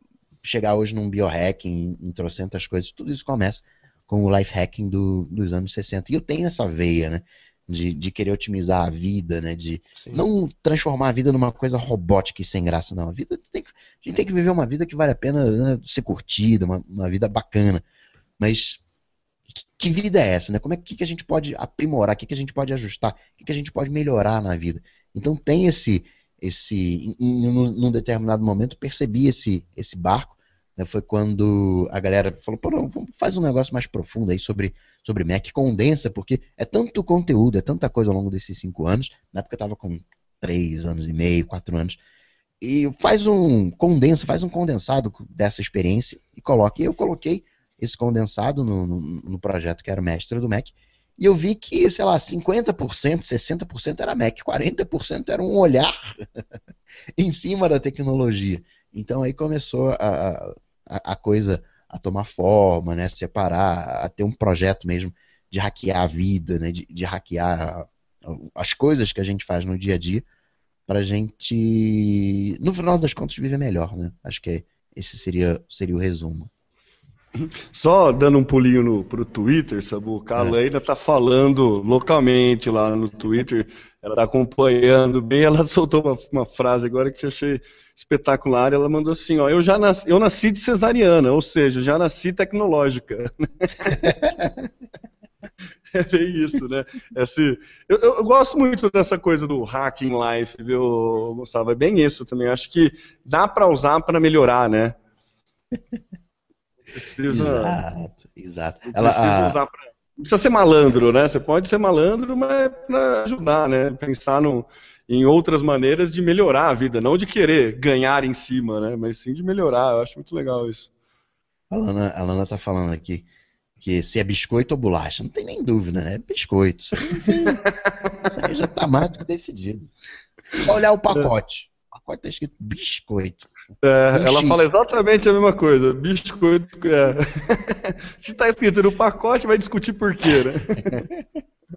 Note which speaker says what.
Speaker 1: chegar hoje num biohacking, em trocentas coisas, tudo isso começa com o life hacking do, dos anos 60. E eu tenho essa veia, né? de, de querer otimizar a vida, né? De Sim. não transformar a vida numa coisa robótica e sem graça, não. A vida tem que, a gente tem que viver uma vida que vale a pena né, ser curtida, uma, uma vida bacana. Mas que, vida é essa, né? Como é que, que a gente pode aprimorar, o que, que a gente pode ajustar, o que, que a gente pode melhorar na vida? Então tem esse, esse, em, em, num determinado momento percebi esse, esse barco né, foi quando a galera falou, pô, não, faz um negócio mais profundo aí sobre, sobre Mac, condensa, porque é tanto conteúdo, é tanta coisa ao longo desses cinco anos, na época eu estava com três anos e meio, quatro anos, e faz um, condensa, faz um condensado dessa experiência e coloca, e eu coloquei esse condensado no, no, no projeto que era o mestre do Mac, e eu vi que, sei lá, 50%, 60% era Mac, 40% era um olhar em cima da tecnologia. Então aí começou a, a, a coisa a tomar forma, né, separar, a ter um projeto mesmo de hackear a vida, né, de, de hackear as coisas que a gente faz no dia a dia para a gente, no final das contas, viver melhor, né? Acho que esse seria, seria o resumo.
Speaker 2: Só dando um pulinho no, pro Twitter, Sabu, a é. ainda tá falando localmente lá no Twitter, ela tá acompanhando bem, ela soltou uma, uma frase agora que eu achei espetacular, ela mandou assim, ó, eu já nasci, eu nasci de cesariana, ou seja, já nasci tecnológica. é bem isso, né? Esse, eu, eu, gosto muito dessa coisa do hacking life, viu, Gustavo? É bem isso também. Acho que dá para usar para melhorar, né?
Speaker 1: Precisa. Exato, exato.
Speaker 2: Ela, precisa usar pra, não precisa ser malandro, né? Você pode ser malandro, mas é para ajudar, né? Pensar no, em outras maneiras de melhorar a vida, não de querer ganhar em cima, né? Mas sim de melhorar. Eu acho muito legal isso.
Speaker 1: A Lana, a Lana tá falando aqui que se é biscoito ou bolacha. Não tem nem dúvida, né? É biscoito. Isso, tem... Isso aí já tá mais do que decidido. Só olhar o pacote. O pacote tá escrito biscoito.
Speaker 2: É, ela fala exatamente a mesma coisa. Biscoito. É. se tá escrito no pacote, vai discutir por quê, né?